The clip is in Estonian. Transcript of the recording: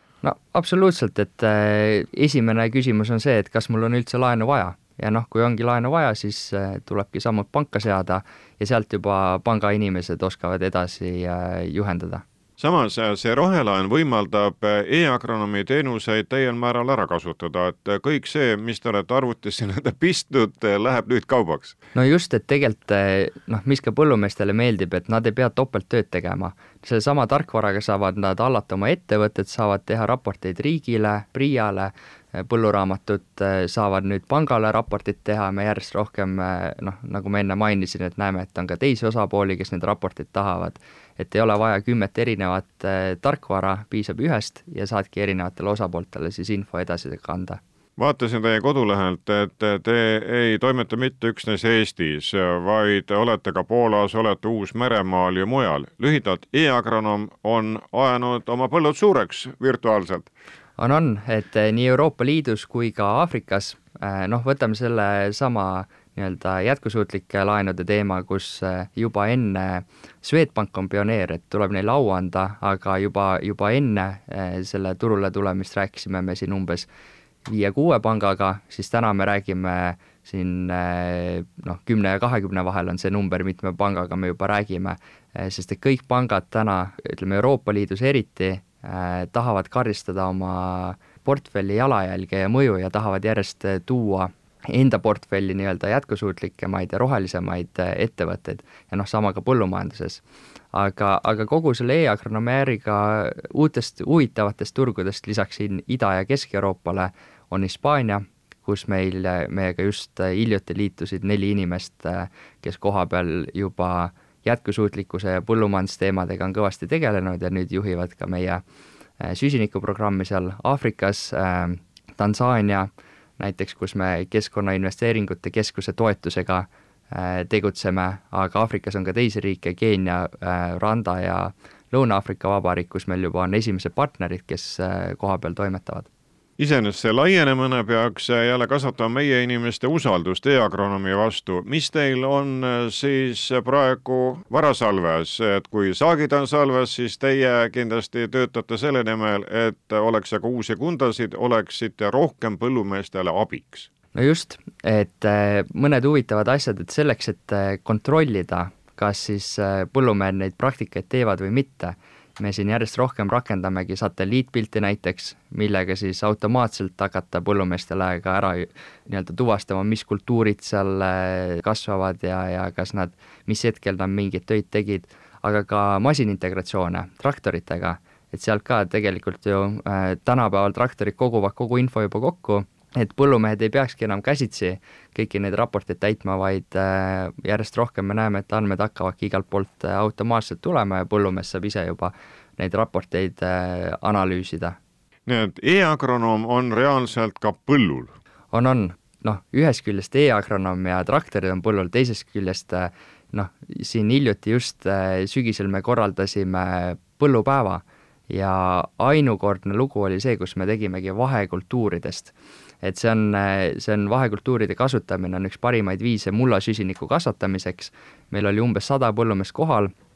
no absoluutselt, et äh, esimene küsimus on see, et kas mul on üldse laenu vaja. Ja noh, kui ongi laenu vaja, siis äh, tulebki sammud panka seada ja sealt juba panga inimesed oskavad edasi äh, juhendada samas äh, see rohelaen võimaldab e-agronoomi teenuseid täiel määral ära kasutada, et kõik see, mis te olete arvutisse nii-öelda pistnud, läheb nüüd kaubaks. no just, et tegelikult noh, mis ka põllumeestele meeldib, et nad ei pea topelttööd tegema. sellesama tarkvaraga saavad nad hallata oma ettevõtet, saavad teha raporteid riigile, PRIA-le põlluraamatud äh, saavad nüüd pangale raportit teha, me järjest rohkem äh, noh, nagu ma enne mainisin, et näeme, et on ka teisi osapooli, kes neid raporteid tahavad. et ei ole vaja kümmet erinevat tarkvara, piisab ühest ja saadki erinevatele osapooltele siis info edasi kanda vaatasin teie kodulehelt, et te ei toimeta mitte üksnes Eestis, vaid olete ka Poolas, olete Uus-Meremaal ja mujal. lühidalt e, e-agronoom on ajanud oma põllud suureks virtuaalselt on, on, et eh, nii Euroopa Liidus kui ka Aafrikas, eh, noh, võtame selle sama nii-öelda jätkusuutlike laenude teema, kus eh, juba enne, Swedbank on pioneer, et tuleb neile au anda, aga juba, juba enne selle turule tulemist rääkisime me siin umbes viie-kuue pangaga, siis täna me räägime siin noh, kümne ja kahekümne vahel on see number, mitme pangaga me juba räägime, sest et kõik pangad täna, ütleme Euroopa Liidus eriti, tahavad karistada oma portfelli jalajälge ja mõju ja tahavad järjest äh, tuua enda portfelli nii-öelda jätkusuutlikemaid ja rohelisemaid äh, ettevõtteid ja noh, sama ka põllumajanduses. aga, aga kogu selle e-agronoomiäriga uutest huvitavatest turgudest lisaks siin Ida- ja Kesk-Euroopale on Hispaania, kus meil, meiega just hiljuti liitusid neli inimest, kes koha peal juba äh, jätkusuutlikkuse ja põllumajandusteemadega on kõvasti tegelenud ja nüüd juhivad ka meie äh, süsinikuprogrammi seal Aafrikas, äh, Tansaania näiteks, kus me Keskkonnainvesteeringute Keskuse toetusega äh, tegutseme, aga Aafrikas on ka teisi riike, Keenia, Rwanda ja Lõuna-Aafrika Vabariik, kus meil juba on esimesed partnerid, kes koha peal toimetavad iseenesest see laienemine peaks jälle kasvatama meie inimeste usaldust e-agronoomi vastu. mis teil on äh, siis praegu varasalves, et kui saagid on salves, siis teie kindlasti töötate selle nimel, et oleks aga uusi kundasid, oleksite rohkem põllumeestele abiks? no just, et äh, mõned huvitavad asjad, et selleks, et äh, kontrollida, kas siis põllumehed neid praktikaid teevad või mitte me siin järjest rohkem rakendamegi satelliitpilti näiteks, millega siis automaatselt hakata põllumeestele ka ära nii-öelda tuvastama, mis kultuurid seal äh, kasvavad ja, ja kas nad, mis hetkel nad mingeid töid tegid, aga ka masinintegratsioone traktoritega, et sealt ka tegelikult ju äh, tänapäeval traktorid koguvad kogu info juba kokku et põllumehed ei peakski enam käsitsi kõiki neid raporteid täitma, vaid äh, järjest rohkem me näeme, et andmed hakkavadki igalt poolt äh, automaatselt tulema ja põllumees saab ise juba neid raporteid äh, analüüsida. nii et e-agronoom on reaalselt ka põllul? on, on, noh, ühest küljest e-agronoom ja traktorid on põllul, teisest küljest noh, siin hiljuti just sügisel me korraldasime põllupäeva ja ainukordne lugu oli see, kus me tegimegi vahekultuuridest et see on, see on vahekultuuride kasutamine on üks parimaid viise mullasüsiniku kasvatamiseks, meil oli umbes sada põllumeest kohal,